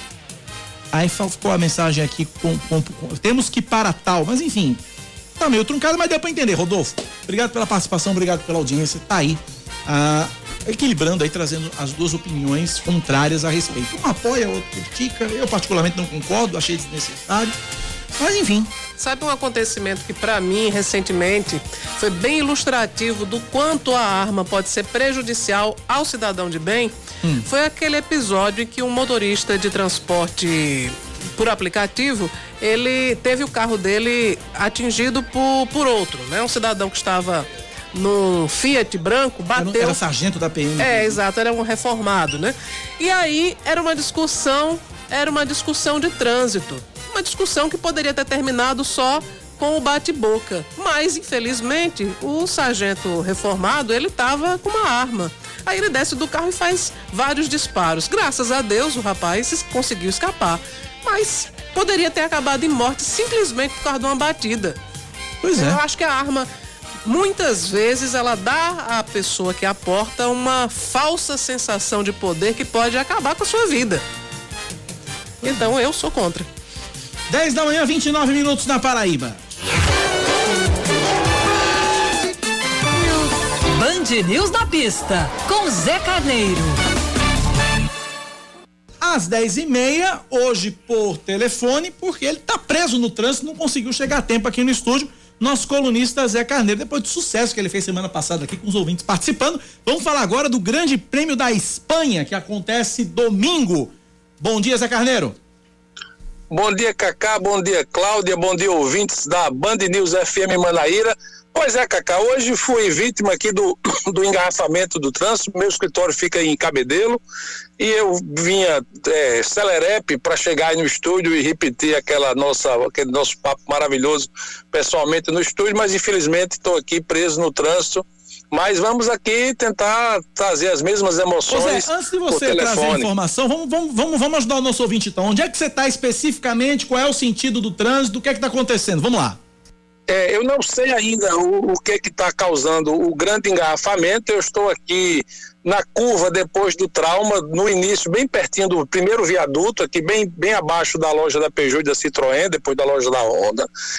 Aí ficou a mensagem aqui com, com, com, temos que para tal, mas enfim, Tá meio truncado, mas deu pra entender, Rodolfo. Obrigado pela participação, obrigado pela audiência. Tá aí. Ah, equilibrando aí, trazendo as duas opiniões contrárias a respeito. Um apoia, outro critica. Eu, particularmente, não concordo, achei desnecessário. Mas, enfim. Sabe um acontecimento que, para mim, recentemente, foi bem ilustrativo do quanto a arma pode ser prejudicial ao cidadão de bem? Hum. Foi aquele episódio em que um motorista de transporte por aplicativo, ele teve o carro dele atingido por, por outro, né? Um cidadão que estava num Fiat branco, bateu. Era, era sargento da PM. É, exato, era um reformado, né? E aí era uma discussão, era uma discussão de trânsito. Uma discussão que poderia ter terminado só com o bate-boca. Mas, infelizmente, o sargento reformado, ele estava com uma arma. Aí ele desce do carro e faz vários disparos. Graças a Deus, o rapaz conseguiu escapar mas poderia ter acabado em morte simplesmente por causa de uma batida. Pois é. Eu acho que a arma muitas vezes ela dá à pessoa que a porta uma falsa sensação de poder que pode acabar com a sua vida. Então eu sou contra. 10 da manhã, 29 minutos na Paraíba. Band News na pista, com Zé Carneiro às 10 e meia, hoje por telefone, porque ele está preso no trânsito, não conseguiu chegar a tempo aqui no estúdio. Nosso colunista Zé Carneiro, depois do sucesso que ele fez semana passada aqui com os ouvintes participando, vamos falar agora do Grande Prêmio da Espanha, que acontece domingo. Bom dia, Zé Carneiro. Bom dia, Cacá. Bom dia, Cláudia. Bom dia, ouvintes da Band News FM Manaíra. Pois é, Cacá, hoje fui vítima aqui do, do engarrafamento do trânsito, meu escritório fica em Cabedelo, e eu vinha é, celerepe para chegar no estúdio e repetir aquela nossa, aquele nosso papo maravilhoso pessoalmente no estúdio, mas infelizmente estou aqui preso no trânsito, mas vamos aqui tentar trazer as mesmas emoções. Pois é, antes de você trazer a informação, vamos, vamos, vamos, vamos ajudar o nosso ouvinte então. Onde é que você está especificamente? Qual é o sentido do trânsito? O que é que está acontecendo? Vamos lá. É, eu não sei ainda o, o que está causando o grande engarrafamento. Eu estou aqui na curva depois do trauma, no início, bem pertinho do primeiro viaduto, aqui bem, bem abaixo da loja da Peugeot e da Citroën, depois da loja da Honda.